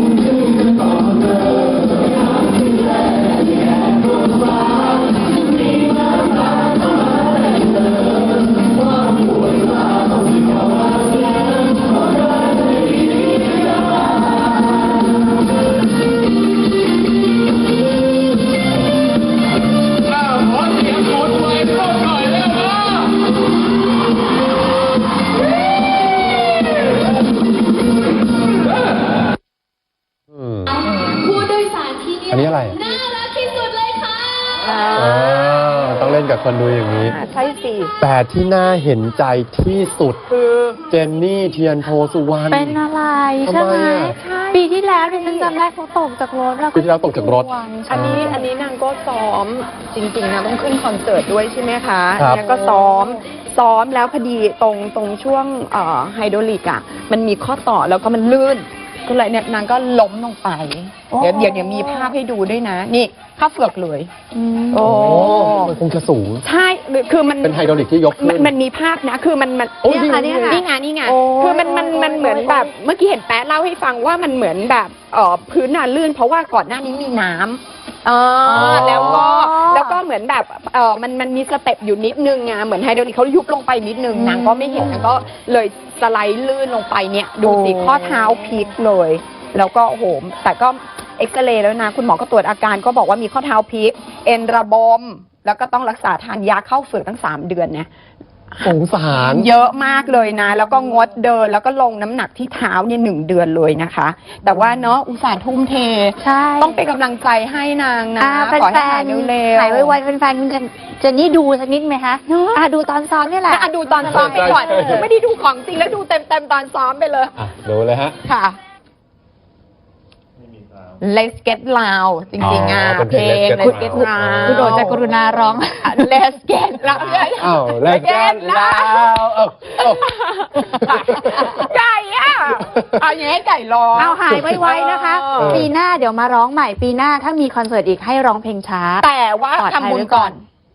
คนดูอย่างนี้ อ่าใช่สิแต่ที่น่าเห็นใจที่สุด คือเจนนี่เทียนโพสุวรรณ เป็นอะไรทำใช่ไมไหมอะปีที่แล้วดิฉันจำได้เขาตกจากรถแล้วปีที่แล้วตกจากรถ อันนี้อันนี้นางก็ซ้อมจริงๆนะต้องขึ้นคอนเสิร์ตด้วยใช่ไหมคะครับเนี่ยก็ซ้อมซ้อมแล้วพอดีตรงตรงช่วงเอ่อไฮโดรลิกอะมันมีข้อต่อแล้วก็มันลื่นก็เลยเนี่ยนางก็ล้มลงไปโอ้เดี๋ยวเดี๋ยวเดี๋ยวมีภาพให้ดูด้วยนะ นี่ ข้าเฟือกเลยอืมโอ้โอ้มันคงจะสูง ใช่คือมันเป็นไฮดรอลิกที่ยกมัขึ้นนมันมีภาพนะ คือมันมันโอ้ยเนี่ยค่ะนี่เนี่ยไงค่ะนี่ไงนี่ไงโอ้ยคือมันมันมันเหมือนแบบเมื่อกี้เห็นแป๊ะเล่าให้ฟังว่ามันเหมือนแบบเอ่อพื้นน่ะลื่น เพราะว่าก่อนหน้านี้มีน้ำเอออแล้วก็แล้วก็เหมือนแบบเออมันมันมีสเต็ปอยู่นิดนึงไงเหมือนไฮโดรลิกเขายุบลงไปนิดนึงอืมนางก็ไม่เห็นนางก็เลยสไลด์ลื่นลงไปเนี่ย ดูสิโอ้ข้อเท้าพลิกเลย แล้วก็โอ้โหแต่ก็ เอ็กซเรย์แล้วนะ คุณหมอก็ตรวจอาการก็บอกว่ามีข้อเท้าพลิกเอ็นระบม แล้วก็ต้องรักษาทานยาเข้าเฝือกตั้งสามเดือนนะสงสาร เยอะมากเลยนะ แล้วก็งดเดินแล้วก็ลงน้ำหนักที่เท้าเนี่ยหนึ่งเดือนเลยนะคะ แต่ว่าเนาะอุตส่าห์ทุ่มเท ใช่ต้องเป็นกำลังใจให้นางนะอ่าขอให้แฟหายนเร็วๆๆหายไวๆแฟนๆคุณจะจะนี่ดูสักนิดไหมคะอะดูตอนซ้อมนี่แหละ อะดูตอนซ้อมไปก่อนใช่ใช่ไม่ได้ดูของจริงแล้วดูเต็มๆตอนซ้อมไปเลย อะดูเลยฮะ ค่ะ Let's Get Loud จริงๆอะอ๋อเป็นเพเพลลงง Let's Let's Get Get Loud Loud คุณโดดจะกรุณาร้อง Let's Get Loud อ้าวแลกกันแล้วเอ้าเอ้า ไก่อะเอาอย่างให้ไก่ร้อง เอาหายไวๆนะคะ เออ ปีหน้าเดี๋ยวมาร้องใหม่ปีหน้าถ้ามีคอนเสิร์ตอีกให้ร้องเพลงช้าแต่ว่าปลอดภัยทำบุญไว้ก่อน